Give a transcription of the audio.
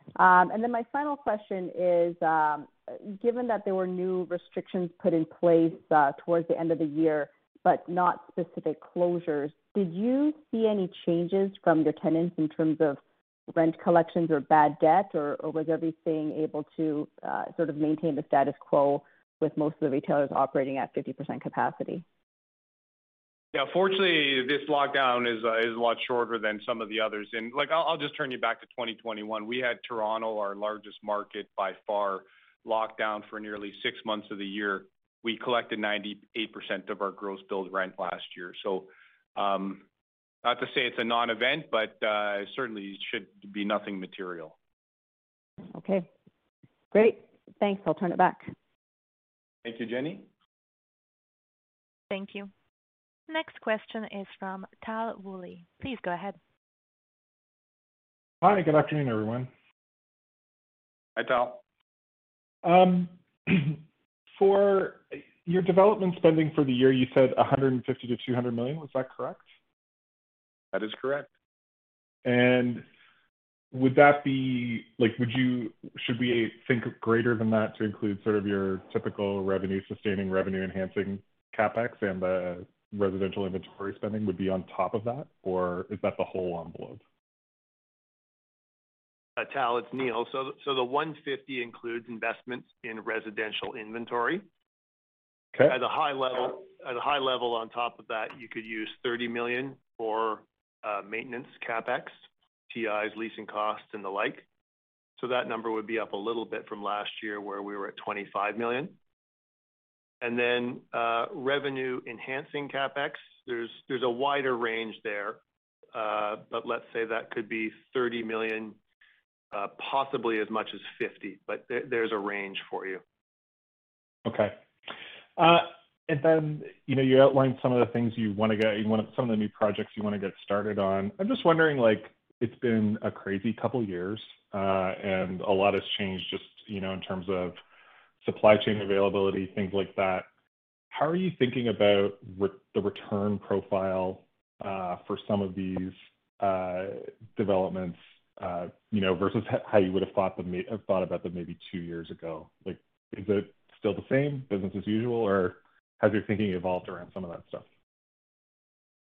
Um, and then my final question is, um, given that there were new restrictions put in place uh, towards the end of the year, but not specific closures, did you see any changes from your tenants in terms of rent collections or bad debt, or was everything able to uh, sort of maintain the status quo with most of the retailers operating at 50% capacity? Yeah. Fortunately, this lockdown is uh, is a lot shorter than some of the others. And like, I'll just turn you back to 2021. We had Toronto, our largest market by far, locked down for nearly six months of the year. We collected 98% of our gross billed rent last year. Um, Not to say it's a non-event, but certainly should be nothing material. Okay, great. Thanks. I'll turn it back. Thank you, Jenny. Thank you. Next question is from Tal Woolley. Please go ahead. Hi, good afternoon, everyone. Hi, Tal. Um, For your development spending for the year, you said 150 to 200 million. Was that correct? That is correct. And would that be like, would you should we think greater than that to include sort of your typical revenue sustaining, revenue enhancing CapEx and the residential inventory spending would be on top of that? Or is that the whole envelope? Uh, Tal, it's Neil. So the 150 includes investments in residential inventory. Okay. At a high level on top of that, you could use 30 million for Uh, maintenance CapEx, TIs, leasing costs, and the like. So that number would be up a little bit from last year, where we were at 25 million. And then, uh, Revenue enhancing CapEx, there's there's a wider range there. Uh, but let's say that could be 30 million, possibly as much as 50 million. There's a range for you. Okay. And then, you know, you outlined some of the things you wanna get, some of the new projects you wanna get started on. I'm just wondering, like, it's been a crazy couple years, uh, and a lot has changed just, you know, in terms of supply chain availability, things like that. How are you thinking about the return profile uh, for some of these uh, developments, you know, versus how you would have thought about them maybe two years ago? Like, is it still the same, business as usual, or has your thinking evolved around some of that stuff?